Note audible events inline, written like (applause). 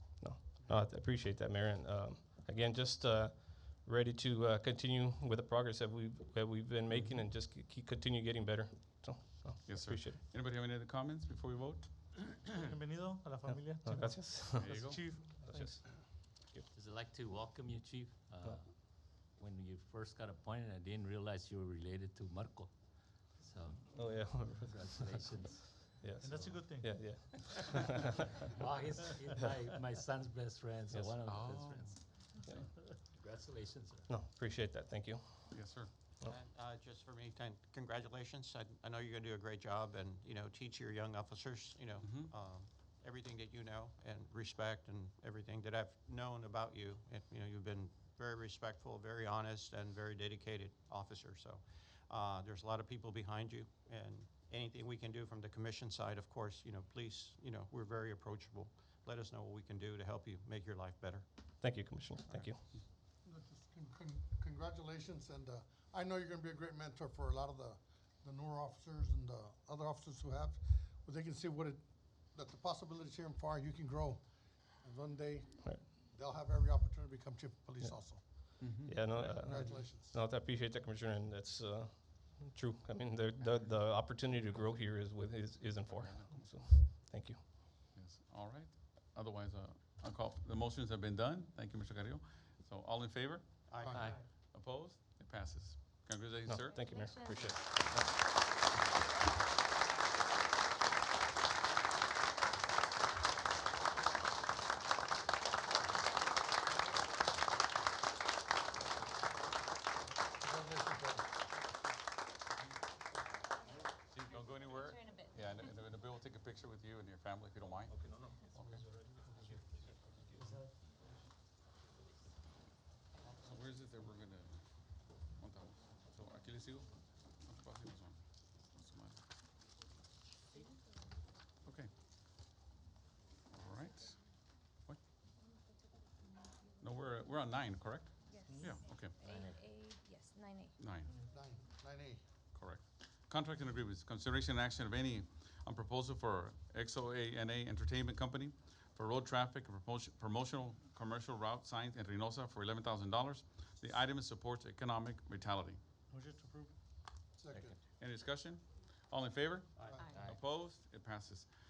No, Uh, I th- appreciate that, Mayor. And um, again, just uh, ready to uh, continue with the progress that we've, that we've been making and just c- keep continue getting better. So, no, Yes, sir. appreciate it. Anybody have any other comments before we (laughs) vote? Bienvenido Ah, a la familia. No, Chief. gracias. There you go. Gracias, Chief. Gracias. Just like to welcome you, Chief. Uh, When you first got appointed, I didn't realize you were related to Marco. So Oh, yeah. (laughs) congratulations. Yes. And that's a good thing. Yeah, yeah. Oh, he's, he's my, my son's best friend, so Yes. one of his best Oh. friends. Yeah. Congratulations, sir. No, appreciate that. Thank you. Yes, sir. Oh. And, uh, Just for me, thank- congratulations. I- I know you're going to do a great job and, you know, teach your young officers, you know, Mhm. um, everything that you know and respect and everything that I've known about you. And, you know, you've been very respectful, very honest, and very dedicated officer. So uh, there's a lot of people behind you. And anything we can do from the commission side, of course, you know, please, you know, we're very approachable. Let us know what we can do to help you make your life better. Thank you, Commissioner. Thank you. No, just con- con- Congratulations, and uh, I know you're gonna be a great mentor for a lot of the, the newer officers and the other officers who have, where they can see what it, that the possibilities here in FAR, you can grow. And one day, Right. they'll have every opportunity to become chief of police Yeah. also. Mm-hmm. Yeah, no, uh, Congratulations. no, I appreciate that, Commissioner, and that's uh, true. I mean, the, the, the opportunity to grow here is with, is, is in far. So, thank you. Yes, all right. Otherwise, uh, I'll call, the motions have been done. Thank you, Mr. Carrillo. So all in favor? Aye. Aye. Opposed? It passes. Congratulations, No, sir. Thank you, Mayor. Appreciate it. Congratulations, brother. Chief, Don't go anywhere. Yeah, and and Nabil will take a picture with you and your family if you don't mind. Okay, no, no. So where is it that we're gonna, on top? So aquí les sigo? Nos pasamos on. What's the matter? Okay. All right. What? No, we're, we're on nine, correct? Yes. Yeah, okay, Nine A, yes, nine A. nine. Nine, nine A. Correct. Contract and agreements, consideration and action of any on proposal for XOANA Entertainment Company for road traffic and promotion, promotional commercial route signs in Reynosa for eleven thousand dollars. The item supports economic vitality. Motion to approve. Second. Any discussion? All in favor? Aye. Opposed? It passes.